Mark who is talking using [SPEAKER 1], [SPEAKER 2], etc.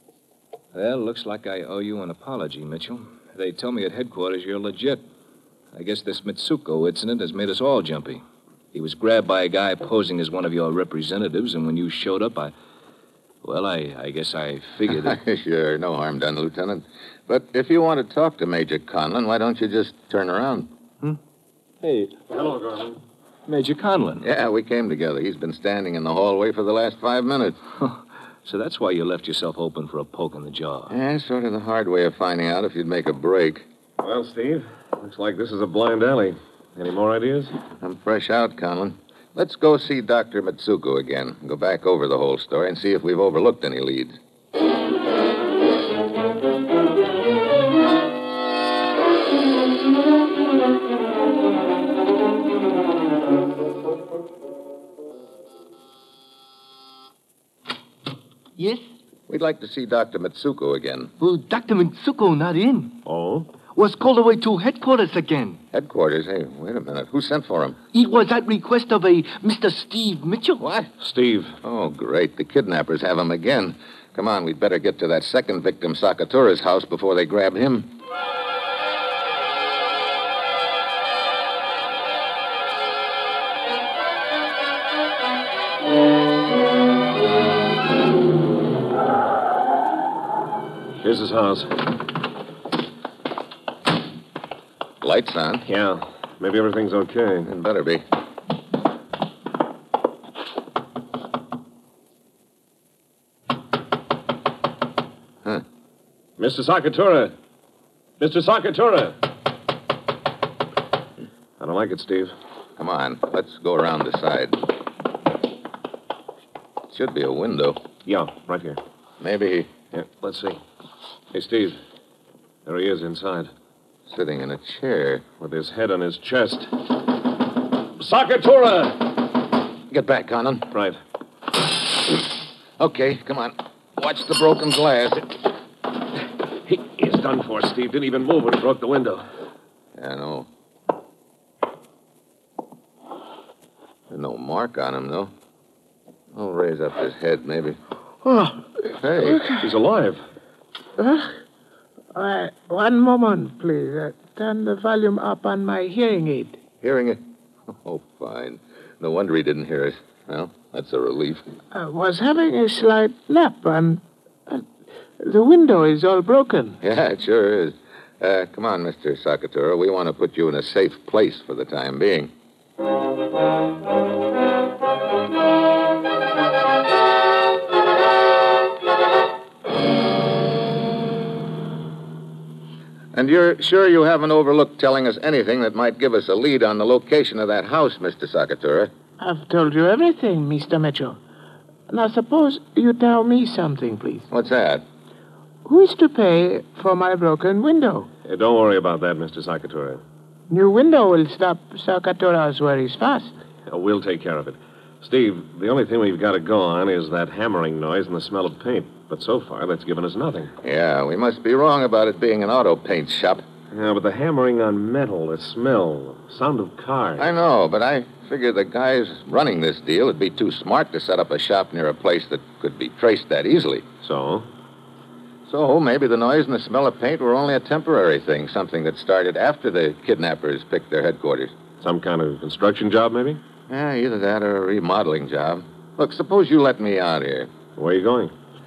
[SPEAKER 1] Well, looks like I owe you an apology, Mitchell. They tell me at headquarters you're legit. I guess this Mitsuko incident has made us all jumpy. He was grabbed by a guy posing as one of your representatives, and when you showed up, I. Well, I, I guess I figured that.
[SPEAKER 2] sure, no harm done, Lieutenant. But if you want to talk to Major Conlon, why don't you just turn around? Hmm?
[SPEAKER 1] Hey. Hello, Gorman. Major Conlon.
[SPEAKER 2] Yeah, we came together. He's been standing in the hallway for the last five minutes.
[SPEAKER 1] So that's why you left yourself open for a poke in the jaw.
[SPEAKER 2] Yeah, sort of the hard way of finding out if you'd make a break.
[SPEAKER 3] Well, Steve, looks like this is a blind alley. Any more ideas?
[SPEAKER 2] I'm fresh out, Conlon. Let's go see Dr. Mitsuko again. Go back over the whole story and see if we've overlooked any leads. We'd like to see Dr. Mitsuko again.
[SPEAKER 4] Well, Dr. Mitsuko not in.
[SPEAKER 3] Oh?
[SPEAKER 4] Was called away to headquarters again.
[SPEAKER 2] Headquarters? Hey, wait a minute. Who sent for him?
[SPEAKER 4] It was at request of a Mr. Steve Mitchell.
[SPEAKER 2] What?
[SPEAKER 3] Steve.
[SPEAKER 2] Oh, great. The kidnappers have him again. Come on, we'd better get to that second victim, Sakatura's house, before they grab him.
[SPEAKER 3] Here's his house.
[SPEAKER 2] Lights on.
[SPEAKER 3] Yeah. Maybe everything's okay.
[SPEAKER 2] It better be. Huh.
[SPEAKER 3] Mr. Sakatura! Mr. Sakatura! I don't like it, Steve.
[SPEAKER 2] Come on, let's go around the side. Should be a window.
[SPEAKER 3] Yeah, right here.
[SPEAKER 2] Maybe
[SPEAKER 3] Yeah, let's see. Hey, Steve. There he is inside,
[SPEAKER 2] sitting in a chair.
[SPEAKER 3] with his head on his chest. Sakatura!
[SPEAKER 2] Get back, Conlon.
[SPEAKER 3] Right.
[SPEAKER 2] Okay, come on. Watch the broken glass.
[SPEAKER 3] He is done for, Steve. Didn't even move when he broke the window.
[SPEAKER 2] I know. There's no mark on him, though. I'll raise up his head, maybe.
[SPEAKER 5] Oh,
[SPEAKER 2] Hey,
[SPEAKER 3] He's alive.
[SPEAKER 5] Uh, one moment, please. Uh, turn the volume up on my hearing aid.
[SPEAKER 2] hearing it? Oh, fine. No wonder he didn't hear us. Well, that's a relief.
[SPEAKER 5] I was having a slight nap, and uh, the window is all broken.
[SPEAKER 2] Yeah, it sure is. Uh, come on, Mr. Sakatura. We want to put you in a safe place for the time being. And you're sure you haven't overlooked telling us anything that might give us a lead on the location of that house, Mr. Sakatura?
[SPEAKER 5] I've told you everything, Mr. Mitchell. Now, suppose you tell me something, please.
[SPEAKER 2] What's that?
[SPEAKER 5] Who is to pay for my broken window?
[SPEAKER 3] Hey, don't worry about that, Mr. Sakatura.
[SPEAKER 5] New window will stop Sakatura's worries fast.
[SPEAKER 3] Uh, We'll take care of it. Steve, the only thing we've got to go on is that hammering noise and the smell of paint. But so far, that's given us nothing.
[SPEAKER 2] Yeah, we must be wrong about it being an auto paint shop.
[SPEAKER 3] Yeah, but the hammering on metal, the smell, sound of cars.
[SPEAKER 2] I know, but I figure the guys running this deal would be too smart to set up a shop near a place that could be traced that easily.
[SPEAKER 3] So?
[SPEAKER 2] So maybe the noise and the smell of paint were only a temporary thing, something that started after the kidnappers picked their headquarters.
[SPEAKER 3] Some kind of construction job, maybe?
[SPEAKER 2] Yeah, either that or a remodeling job. Look, suppose you let me out here.
[SPEAKER 3] Where are you going?